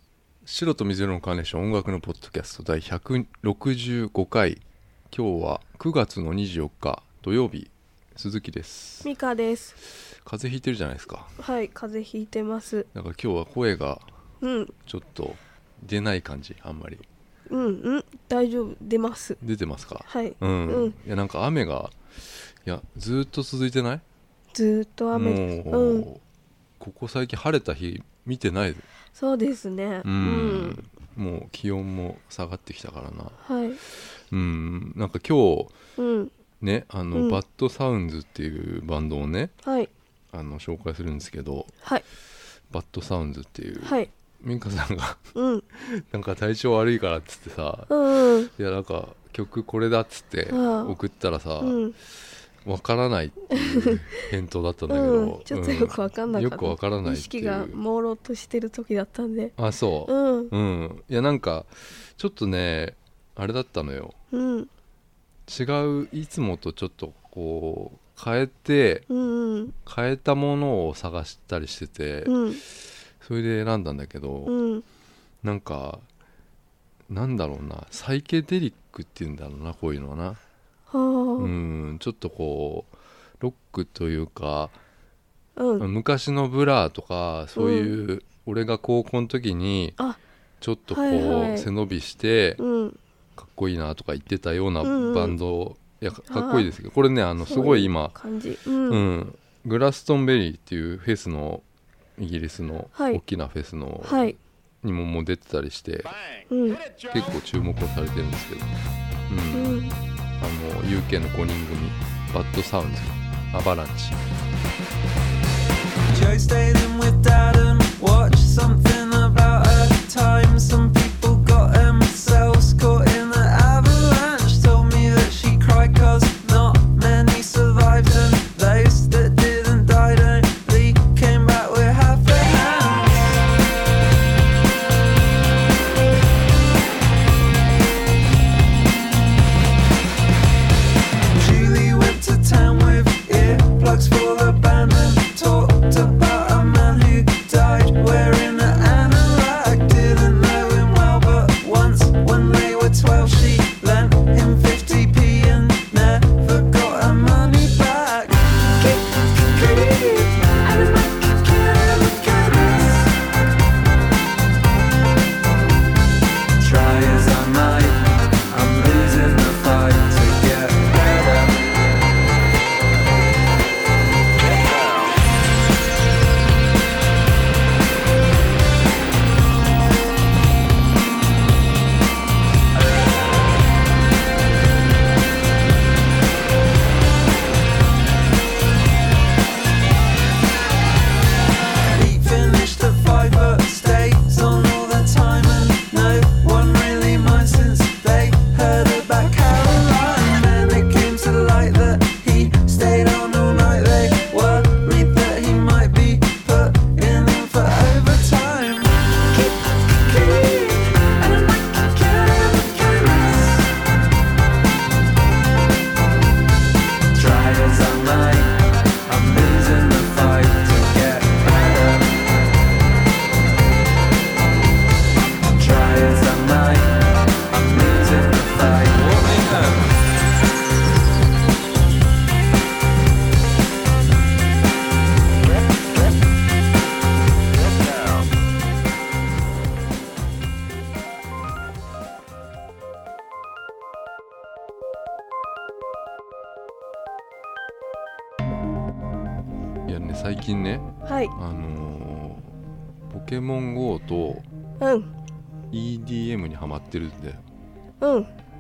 白と水色のカーネーション音楽のポッドキャスト第165回今日は9月の24日土曜日鈴木ですミカです風邪ひいてるじゃないですかはい風邪ひいてますなんか今日は声がうんちょっと出ない感じあんまりうんうん大丈夫出ます出てますかはいうん、うんいやなんか雨がいやずーっと続いてないずーっと雨ですもう、うんここ最近晴れた日見てないそうですねううんん、もう気温も下がってきたからなはいうんなんか今日うんねあの、うんバッドサウンズっていうバンドをねはいあの紹介するんですけどはいバッドサウンズっていう、はいミンカさんが うんなんか体調悪いからっつってさ、うんうんいやなんか曲これだっつってうん送ったらさわ、うんからないっていう返答だったんだけど、うんちょっとよくわかんなかったよくわからな意いって識いがう朦朧としてる時だったんであそうう、んうんいやなんかちょっとねあれだったのようん違ういつもとちょっとこう変えてうんうん変えたものを探したりしてて、うんそれで選んだんだけど、うんなんかなんだろうなサイケデリックっていうんだろうなこういうのはなはあううんんちょっとこうロックというか、うん昔のブラーとかそういう、俺が高校の時にあちょっとこう、はいはい背伸びしてうんかっこいいなとか言ってたようなうんうんバンド、いやかかっこいいですけどこれねあのすごい今感じうんううんん、グラストンベリーっていうフェスのイギリスのはい大きなフェスのはいにももう出てたりして、Mm. うん結構注目をされてるんですけど、うんうんあの UK の5人組バッドサウンズアバランチ Joe stayed in with dad and watched something about Earth time. Some people got themselves caught in the avalanche. Told me that she cried cause not many survived. And those that didn't die don't leave. Came back with half a hand. Julie went to town with earplugs for the band and talked about a man who died wearing an anorak. Didn't know him well, but once when they were 12, she lent him 50p and never got her money back. Try as I might, I'm losing the fight to get better. He finished the fight but stays on all the time and no one really minds since they heard about Caroline. Then it came to light that he stayed on all night. They worried that he might be put in for overtime. Try as I might, I'm losing the fight to get better. Try as I might, I'm losing the fight. いやね最近ねはいあのーポケモン GO とうん EDM にハマってるんでいうん